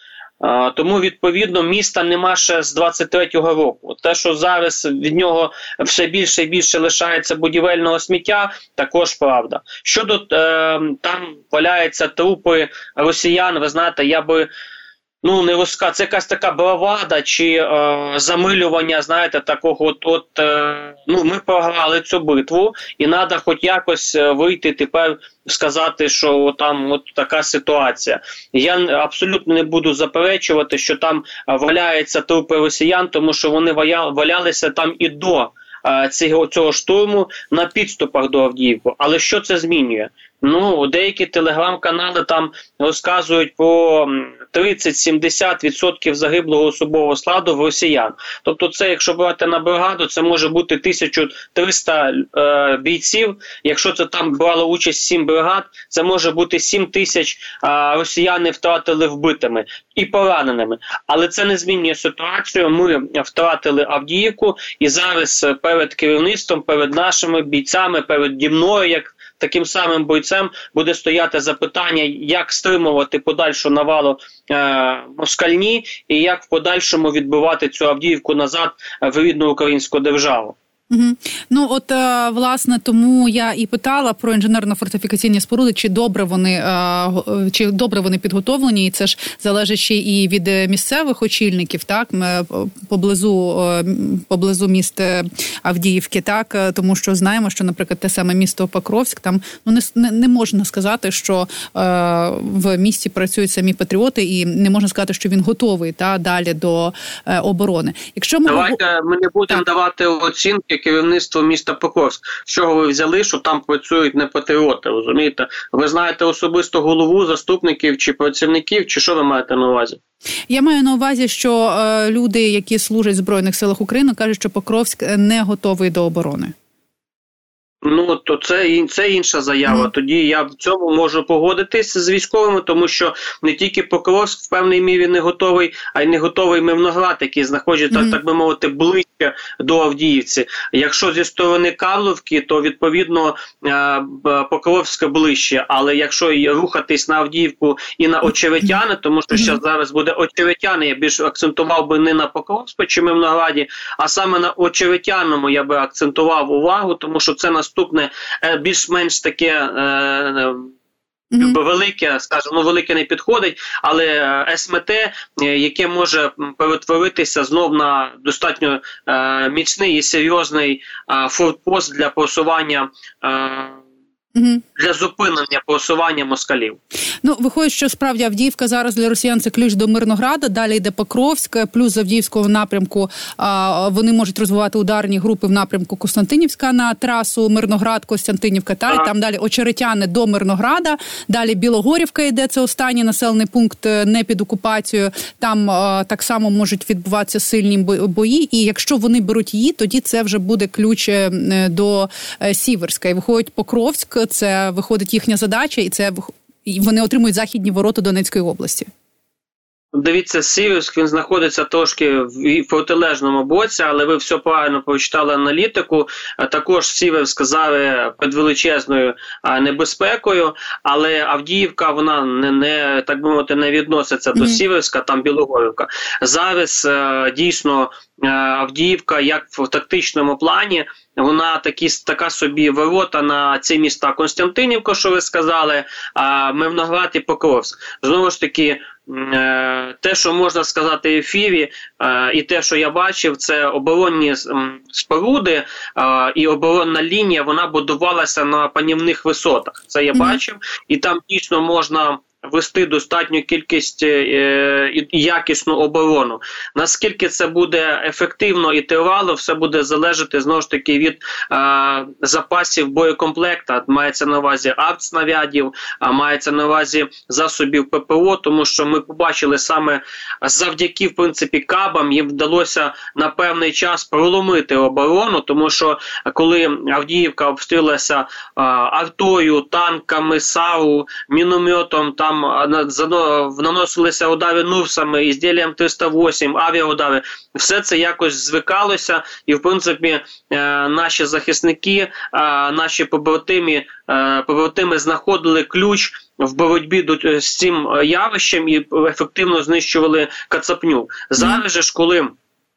Тому відповідно міста нема ще з 23-го року. Те, що зараз від нього все більше і більше лишається будівельного сміття, також правда. Щодо е, там валяються трупи росіян, ви знаєте, я би ну не розка, це якась така бравада чи е, замилювання, знаєте, такого от, от е, ну ми програли цю битву, і треба хоч якось е, вийти тепер сказати, що там от така ситуація. Я абсолютно не буду заперечувати, що там валяються трупи росіян, тому що вони валялися там і до. Е, цього цього штурму на підступах до Авдіївки. Але що це змінює? Ну деякі телеграм-канали там розказують про 30-70% загиблого особового складу в росіян. Тобто, це, якщо брати на бригаду, це може бути 1300 е, бійців. Якщо це там брало участь 7 бригад, це може бути 7 тисяч е, росіяни втратили вбитими і пораненими. Але це не змінює ситуацію. Ми втратили Авдіївку, і зараз перед керівництвом, перед нашими бійцями, перед дімною, як таким самим бойцем буде стояти запитання, як стримувати подальшу навалу е, москальні, і як в подальшому відбивати цю Авдіївку назад в рідну українську державу. Угу. Ну от е, власне тому я і питала про інженерно-фортифікаційні споруди, чи добре вони е, чи добре вони підготовлені, і це ж залежить ще і від місцевих очільників, так поблизу поблизу міст Авдіївки, так тому що знаємо, що, наприклад, те саме місто Покровськ, там ну не не можна сказати, що е, в місті працюють самі патріоти, і не можна сказати, що він готовий та далі до е, оборони. Якщо ми давайте ми не будемо так. давати оцінки керівництво міста Покровськ. З чого ви взяли, що там працюють не патріоти? Розумієте? Ви знаєте особисто голову заступників чи працівників, чи що ви маєте на увазі? Я маю на увазі, що е, люди, які служать в збройних силах України, кажуть, що Покровськ не готовий до оборони. Ну то це це інша заява. Mm. Тоді я в цьому можу погодитись з військовими, тому що не тільки Покровськ в певній мірі не готовий, а й не готовий Мирноград, який знаходиться, mm. так би мовити, ближче до Авдіївці. Якщо зі сторони Карловки, то відповідно е, Покровська ближче. Але якщо рухатись на Авдіївку і на Очеретяни, тому що mm. зараз буде Очеретяни, я більш акцентував би не на Покровську чи Мирнограді, а саме на Очеретяному я би акцентував увагу, тому що це нас наступне е, більш-менш таке. Mm-hmm. Велике, скажімо, ну велике не підходить, але СМТ, яке може перетворитися знов на достатньо е, міцний і серйозний е, форпост для просування е, угу. для зупинення просування москалів. Ну виходить, що справді Авдіївка зараз для Росіян це ключ до Мирнограда. Далі йде Покровськ, плюс з Авдіївського напрямку а, вони можуть розвивати ударні групи в напрямку Костянтинівська на трасу Мирноград, Костянтинівка. Та й там далі Очеретяни до Мирнограда. Далі Білогорівка йде. Це останній населений пункт е, не під окупацією. Там а, так само можуть відбуватися сильні бої. І якщо вони беруть її, тоді це вже буде ключ е, до е, Сіверська. І виходить Покровськ це виходить їхня задача, і це вони отримують західні ворота Донецької області. Дивіться, Сіверськ він знаходиться трошки в протилежному боці, але ви все правильно прочитали аналітику. Також Сіверськ зараз під величезною небезпекою, але Авдіївка вона не не так би мовити не відноситься mm -hmm. до Сіверська, там Білогорівка. Зараз е, дійсно е, Авдіївка, як в тактичному плані. Вона такі така собі ворота на ці міста Константинівка, що ви сказали, а Мирноград і Покровськ. Знову ж таки, Е, те, що можна сказати в ефірі, е, і те, що я бачив, це оборонні споруди е, і оборонна лінія вона будувалася на панівних висотах. Це я бачив, і там дійсно можна вести достатню кількість е, і якісну оборону. Наскільки це буде ефективно і тривало, все буде залежати знову ж таки від е, запасів боєкомплекта. Мається на увазі артснарядів, а мається на увазі засобів ППО, тому що ми побачили саме завдяки в принципі кабам їм вдалося на певний час проломити оборону, тому що коли Авдіївка обстрілилася е, артою, танками, САУ, мінометом там там наносилися удари нурсами, ізділлям 308, авіаудари. Все це якось звикалося, і в принципі е, наші захисники, е, наші побратими, е, побратими знаходили ключ. В боротьбі з цим явищем і ефективно знищували кацапню. Зараз же ж коли